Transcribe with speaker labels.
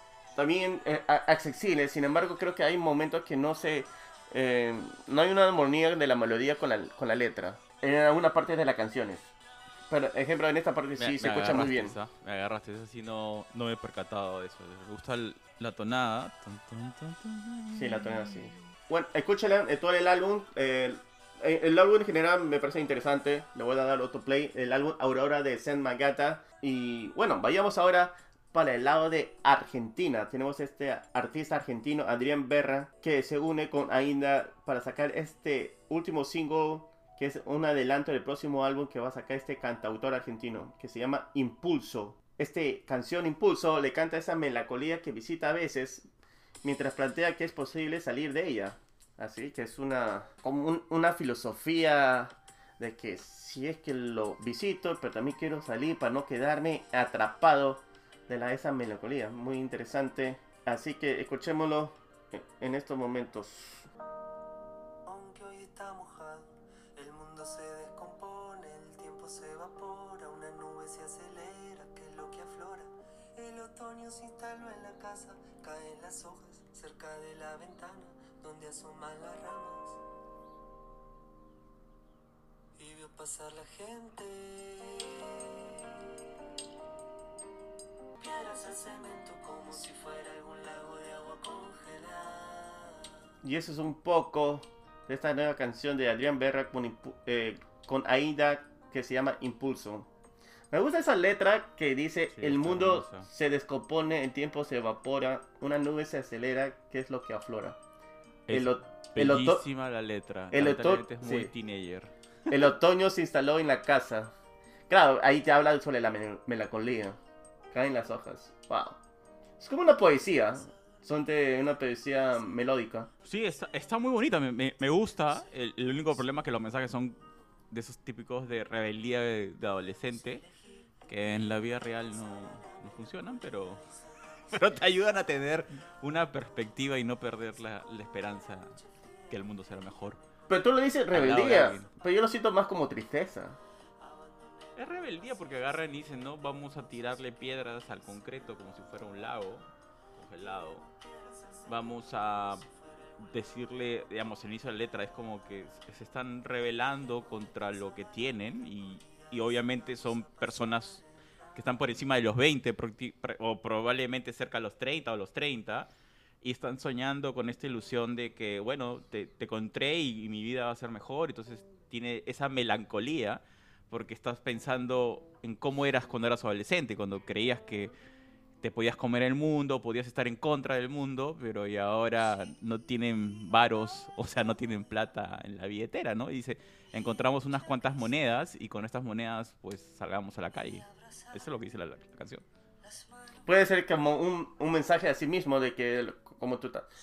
Speaker 1: también eh, a- accesible. Sin embargo, creo que hay momentos que no se... eh, no hay una armonía de la melodía con la, con la letra. En algunas partes de las canciones. Pero, ejemplo, en esta parte
Speaker 2: Me-
Speaker 1: sí
Speaker 2: me
Speaker 1: se escucha muy bien.
Speaker 2: Me agarraste, eso sí no, no me he percatado de eso. Me gusta el- la tonada.
Speaker 1: Sí, la tonada sí. Bueno, escúchenla, eh, todo el álbum. eh, el, el álbum en general me parece interesante. Le voy a dar otro play. El álbum Aurora de Sen Magata. Y bueno, vayamos ahora para el lado de Argentina. Tenemos este artista argentino, Adrián Berra, que se une con Ainda para sacar este último single, que es un adelanto del próximo álbum que va a sacar este cantautor argentino, que se llama Impulso. Este canción Impulso le canta esa melancolía que visita a veces, mientras plantea que es posible salir de ella. Así que es una, como un- una filosofía de que si es que lo visito, pero también quiero salir para no quedarme atrapado de la, esa melancolía. Muy interesante. Así que escuchémoslo en- estos momentos.
Speaker 3: Aunque hoy está mojado, el mundo se descompone, el tiempo se evapora, una nube se acelera, que es lo que aflora. El otoño se instaló en la casa, caen las hojas cerca de la ventana, donde asoman las ramas. Y vio pasar la gente. Piedras al cemento como si fuera algún lago de agua congelada.
Speaker 1: Y eso es un poco de esta nueva canción de Adrián Berra con, eh, con Aida que se llama Impulso. Me gusta esa letra que dice
Speaker 2: Sí,
Speaker 1: el mundo
Speaker 2: hermosa.
Speaker 1: se descompone, el tiempo se evapora, una nube se acelera, que es lo que aflora.
Speaker 2: Es
Speaker 1: El, el
Speaker 2: Bellísima la letra.
Speaker 1: el
Speaker 2: Lamentablemente es muy
Speaker 1: sí.
Speaker 2: teenager.
Speaker 1: el otoño se instaló en la casa. Claro, ahí te habla sobre la mel- melancolía. Caen las hojas. Wow. Es como una poesía. Son de una poesía melódica.
Speaker 2: Sí, está, está muy bonita, me, me- me gusta. El, el único problema es que los mensajes son de esos típicos de rebeldía de, de adolescente, que en la vida real no, no funcionan, pero, pero te ayudan a tener una perspectiva y no perder la, la esperanza que el mundo será mejor.
Speaker 1: Pero tú lo dices rebeldía. Pero yo lo siento más como tristeza.
Speaker 2: Es rebeldía porque agarran y dicen, no, vamos a tirarle piedras al concreto como si fuera un lago congelado. Vamos a decirle, digamos, el inicio de la letra es como que se están rebelando contra lo que tienen y, obviamente son personas que están por encima de los 20 procti- pre- o probablemente cerca de los 30 o los 30 y están soñando con esta ilusión de que, bueno, te, te encontré y, y mi vida va a ser mejor, entonces tiene esa melancolía porque estás pensando en cómo eras cuando eras adolescente, cuando creías que te podías comer el mundo, podías estar en contra del mundo, pero y ahora no tienen varos, o sea, no tienen plata en la billetera, ¿no? Y dice, encontramos unas cuantas monedas y con estas monedas pues salgamos a la calle. Eso es lo que dice la, la canción.
Speaker 1: Puede ser como un, un mensaje a sí mismo de que, como tú,